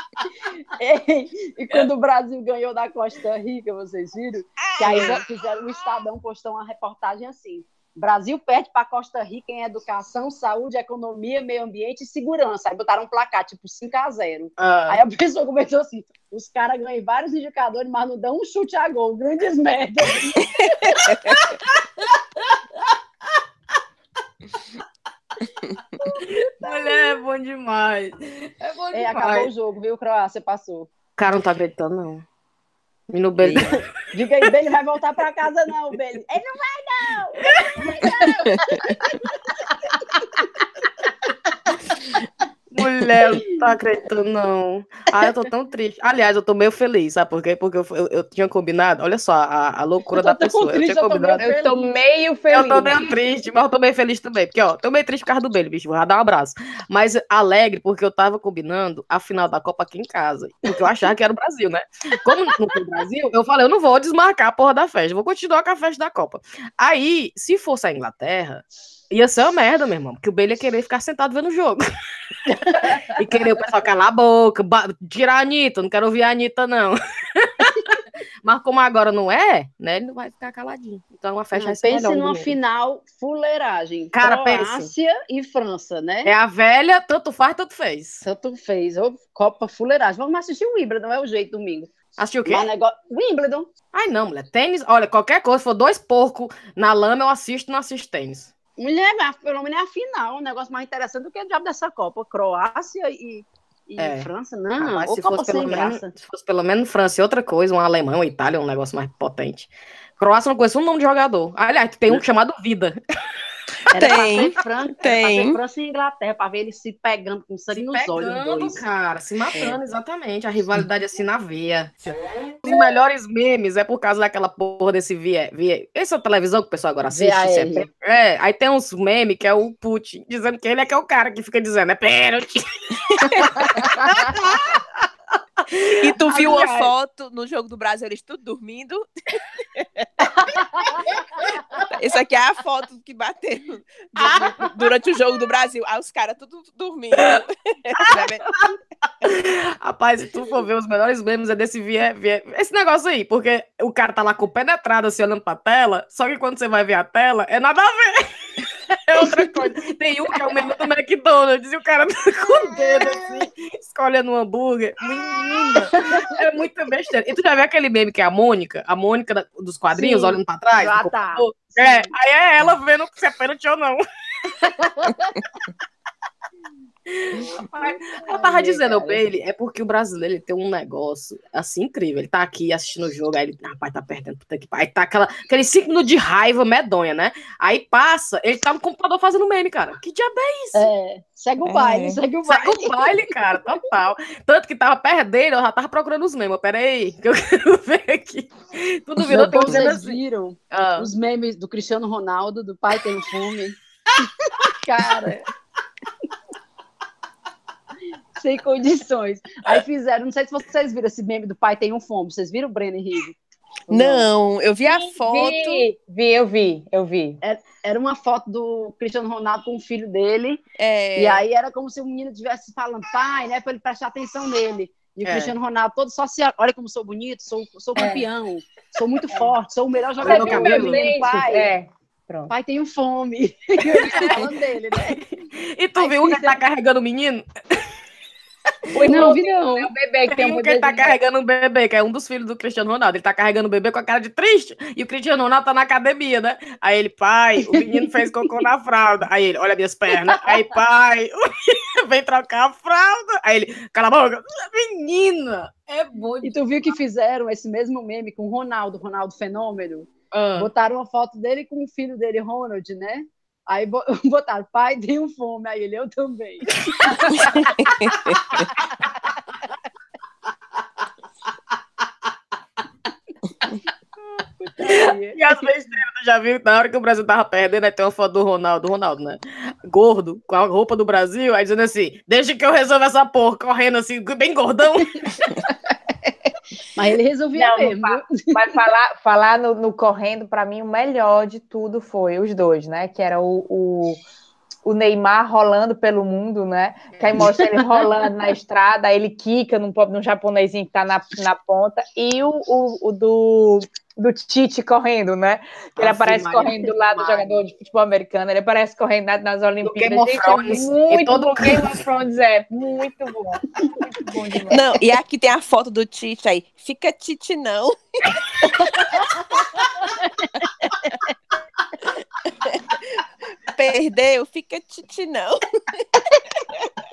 E quando o Brasil ganhou da Costa Rica, vocês viram? Que aí fizeram o Estadão postou uma reportagem assim. Brasil perde para Costa Rica em educação, saúde, economia, meio ambiente e segurança. Aí botaram um placar, tipo 5 a 0 Ah, Aí a pessoa começou assim: os caras ganham em vários indicadores, mas não dão um chute a gol. Grandes merda. mulher, é bom demais. É bom É, acabou demais. o jogo, viu, Croácia? Passou. O cara não tá acreditando, não. E no Beli. Diga aí, Beli vai voltar para casa, não, Beli. Ele não Mulher, não tá acreditando, não. Ah, eu tô tão triste. Aliás, eu tô meio feliz, sabe por quê? Porque eu, eu, eu tinha combinado. Olha só a, a loucura Eu da pessoa. triste, eu tinha eu tô meio combinado. Eu tô meio Eu feliz. tô meio triste, mas eu tô meio feliz também. Porque, ó, tô meio triste por causa do Belo, bicho. Vou dar um abraço. Mas alegre, porque eu tava combinando a final da Copa aqui em casa. Porque eu achava que era o Brasil, né? Como não foi o Brasil, eu falei, eu não vou desmarcar a porra da festa. eu Vou continuar com a festa da Copa. Aí, se fosse a Inglaterra, ia ser uma merda, meu irmão. Porque o Bale ia querer ficar sentado vendo o jogo. e querer o pessoal calar a boca, tirar a Anitta. Não quero ouvir a Anitta, não. Mas como agora não é, né? Ele não vai ficar caladinho. Então a festa Não, vai ser pense numa final fuleiragem. Cara, Croácia e França, né? É a velha, tanto faz, tanto fez. Tanto fez. Ô, Copa fuleiragem. Vamos assistir o Wimbledon, é o jeito domingo. Assistiu o quê? Mas negócio... Wimbledon. Ai, não, mulher. Tênis, olha, qualquer coisa, se for dois porcos na lama, eu assisto, não assisto tênis. Mulher, pelo menos é a final. Um negócio mais interessante do que o diabo dessa Copa. Croácia e, e É. França. Não, Ah, mas se Copa fosse, pelo menos, se fosse pelo menos França e outra coisa, um alemão, uma Itália, um negócio mais potente. Croácia não conheço um nome de jogador. Aliás, tem um chamado Vida. Era pra Tem, ser Fran... Era tem. pra França e Inglaterra, pra ver eles se pegando com sangue nos olhos. os Pegando, dois. cara, se matando, exatamente. A rivalidade assim na veia. Os melhores memes é por causa daquela porra desse VIE. VIE. Essa televisão que o pessoal agora assiste. É, é, aí tem uns memes que é o Putin, dizendo que ele é que é o cara que fica dizendo, é pênalti. E tu viu a Aliás. foto no jogo do Brasil, eles tudo dormindo? Isso aqui é a foto que bateram du- durante o jogo do Brasil. Aí os caras tudo dormindo. Rapaz, se tu for ver os melhores memes é desse VIE, VIE. Esse negócio aí, porque o cara tá lá com o penetrado assim, olhando pra tela, só que quando você vai ver a tela, é nada a ver. É outra coisa. Tem um que é o meme do McDonald's e o cara tá com o dedo assim, escolhendo um hambúrguer. Menina, é muita besteira. E tu já viu aquele meme que é a Mônica? A Mônica dos quadrinhos Sim. olhando pra trás? Ah, tá. É, aí é ela vendo se é pênalti ou não. Rapaz, eu tava Ai, dizendo, o cara. Bailey, é porque o brasileiro ele tem um negócio assim incrível. Ele tá aqui assistindo o jogo, aí ele, rapaz, tá perdendo, puta que. Aí tá aquela, aquele cinco minutos de raiva medonha, né? Aí passa, ele tá no computador fazendo meme, cara. Que diabo é isso? É, segue o É. baile, segue o baile. Segue o baile, cara, total. Tanto que tava perdendo, eu já tava procurando os memes. Pera aí, que eu quero ver aqui. Tudo virou, dizendo vocês assim. viram Ah, os memes do Cristiano Ronaldo, do pai tem fome? Cara. Sem condições. Aí fizeram, não sei se vocês viram esse meme do pai tem um fome. Vocês viram o Breno Henrique? Não, eu vi a foto. Vi, vi, eu vi, eu vi. Era uma foto do Cristiano Ronaldo com o filho dele. é, E aí era como se o menino estivesse falando, pai, né? Pra ele prestar atenção nele. E o É. Cristiano Ronaldo todo social. Olha como sou bonito, sou, sou campeão, sou muito forte, sou o melhor jogador do cabelo. mundo. Pai, É, pronto. pai tenho fome. Falando dele, né? E tu Aí viu um que tá carregando o menino? Pois não, vi não. É o bebê que tem um um que ele tá carregando um bebê, que é um dos filhos do Cristiano Ronaldo. Ele tá carregando o bebê com a cara de triste. E o Cristiano Ronaldo tá na academia, né? Aí ele, pai, o menino fez cocô na fralda. Aí ele, olha minhas pernas. Aí, pai, o menino vem trocar a fralda. Aí ele, cala a boca. Menina, é bom E tu viu que fizeram esse mesmo meme com o Ronaldo, Ronaldo Fenômeno? Ah, Botaram uma foto dele com o filho dele, Ronald, né? Aí bo- botaram, pai, tenho fome. Aí ele, eu também. E as besteiras, tu já viu? Na hora que o Brasil tava perdendo, aí tem uma foto do Ronaldo, do Ronaldo, né? Gordo, com a roupa do Brasil, aí dizendo assim: deixa que eu resolva essa porra, correndo assim, bem gordão. Mas ele resolvia Não, não mesmo. viu? Mas falar, falar no, no correndo, para mim, o melhor de tudo foi os dois, né? Que era o, o, o Neymar rolando pelo mundo, né? Que aí mostra ele rolando na estrada, aí ele quica num, num japonesinho que tá na, na ponta, e o, o, o do, do Tite correndo, né? Que ele Ave aparece Maria, correndo do lado do jogador de futebol americano, ele aparece correndo na- nas Olimpíadas. Game of Gente, é Thrones, muito e todo bom. Game of Thrones é muito bom. Muito bom demais. Não, e aqui tem a foto do Tite aí. Fica Tite, não. Perdeu, fica Tite, não.